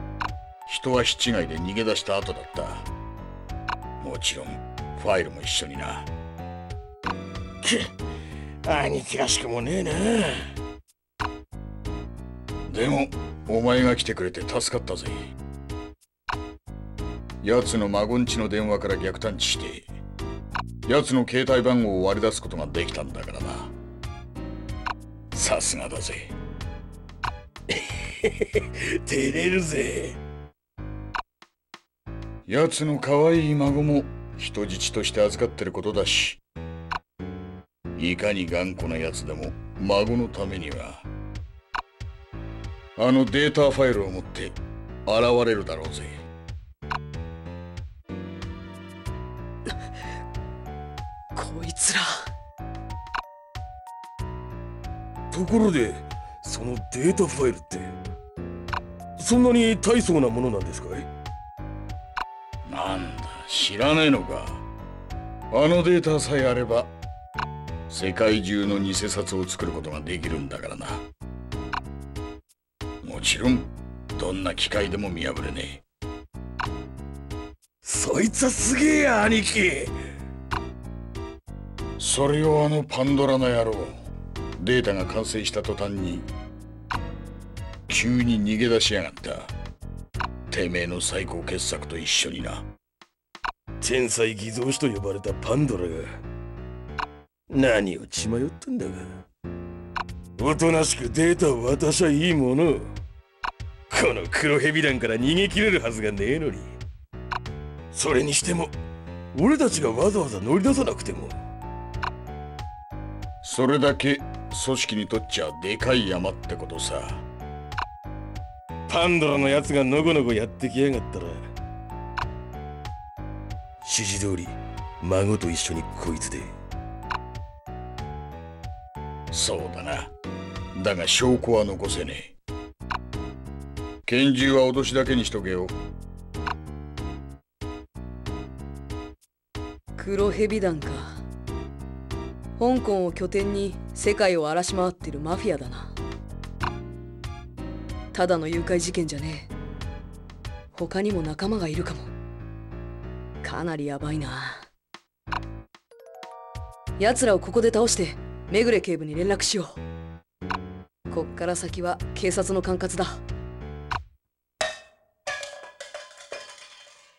人は引違いで逃げ出した後だった。もちろんファイルも一緒にな。く兄貴らしくもねえな。でもお前が来てくれて助かったぜ奴の孫んちの電話から逆探知して奴の携帯番号を割り出すことができたんだからな。さすがだぜ。照れるぜ。奴の可愛い孫も人質として預かってることだしいかに頑固な奴でも孫のためにはあのデータファイルを持って現れるだろうぜ。ところでそのデータファイルってそんなに大層なものなんですかい？なんだ知らねえのか。あのデータさえあれば世界中の偽札を作ることができるんだからな。もちろんどんな機械でも見破れねえ。そいつはすげえや兄貴。それをあのパンドラの野郎データが完成した途端に急に逃げ出しやがった。てめえの最高傑作と一緒にな。天才偽造師と呼ばれたパンドラが。何を血迷ったんだが。おとなしくデータを渡しゃいいもの。この黒蛇団から逃げ切れるはずがねえのに。それにしても俺たちがわざわざ乗り出さなくても。それだけ組織にとっちゃでかい山ってことさ。パンドラのやつがのこのこやってきやがったら。指示通り孫と一緒にこいつで。そうだな。だが証拠は残せねえ。拳銃は脅しだけにしとけよ。黒蛇団か。香港を拠点に世界を荒らし回ってるマフィアだな。ただの誘拐事件じゃねえ。他にも仲間がいるかも。かなりヤバいな。奴らをここで倒してめぐれ警部に連絡しよう。こっから先は警察の管轄だ。